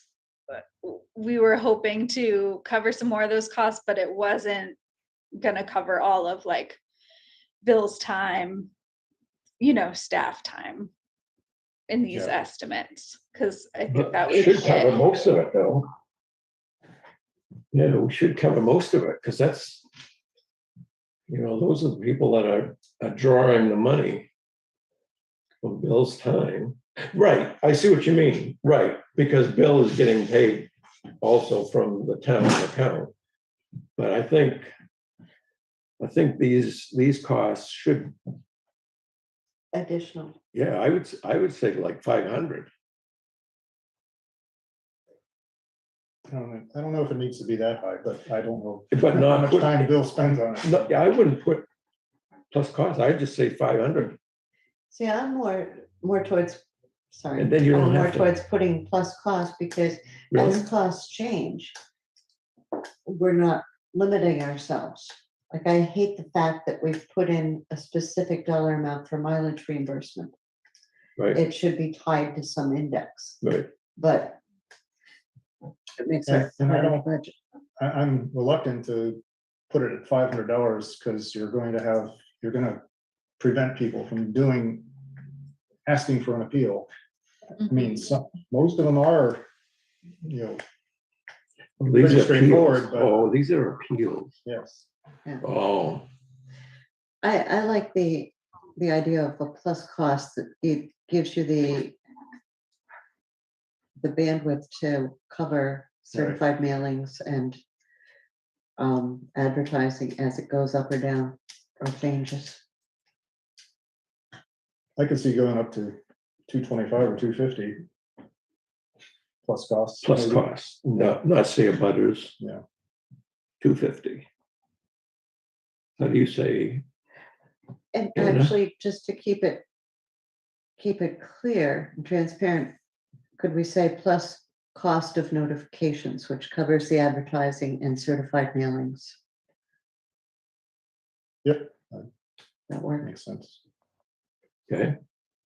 we were hoping to cover some more of those costs, but it wasn't going to cover all of like Bill's time, you know, staff time in these Yeah. estimates, because I think that But would Should cover hit. most of it though. Yeah, we should cover most of it, because that's, you know, those are the people that are, are drawing the money from Bill's time. Right, I see what you mean, right, because Bill is getting paid also from the town account. But I think, I think these, these costs should, additional. yeah, I would, s- I would say like five hundred. I don't know, I don't know if it needs to be that high, but I don't know. But not How much put- time Bill spends on it. No, yeah, I wouldn't put plus cost, I'd just say five hundred. See, I'm more, more towards, sorry. And then you I'm don't More have to. towards putting plus cost because as costs change, we're not limiting ourselves. Like I hate the fact that we've put in a specific dollar amount for mileage reimbursement. Right, It should be tied to some index, right. but it makes Yeah, us. and I part of the don't- budget. I, I'm reluctant to put it at five hundred dollars because you're going to have, you're gonna prevent people from doing, asking for an appeal. I Mm-hmm. mean, some, most of them are, you These know, pretty are appeals. straightforward, but- Oh, these are appeals. yes. Oh, I, I like the, the idea of a plus cost that it gives you the the bandwidth to cover certified mailings and um, advertising as it goes up or down or changes. I could see going up to two twenty-five or two fifty. Plus costs. plus maybe. cost, no, not say a butters. Yeah. Two fifty. How do you say, And Yeah. actually, just to keep it, keep it clear and transparent, could we say plus cost of notifications, which covers the advertising and certified mailings? Yep. That work? Makes sense. okay,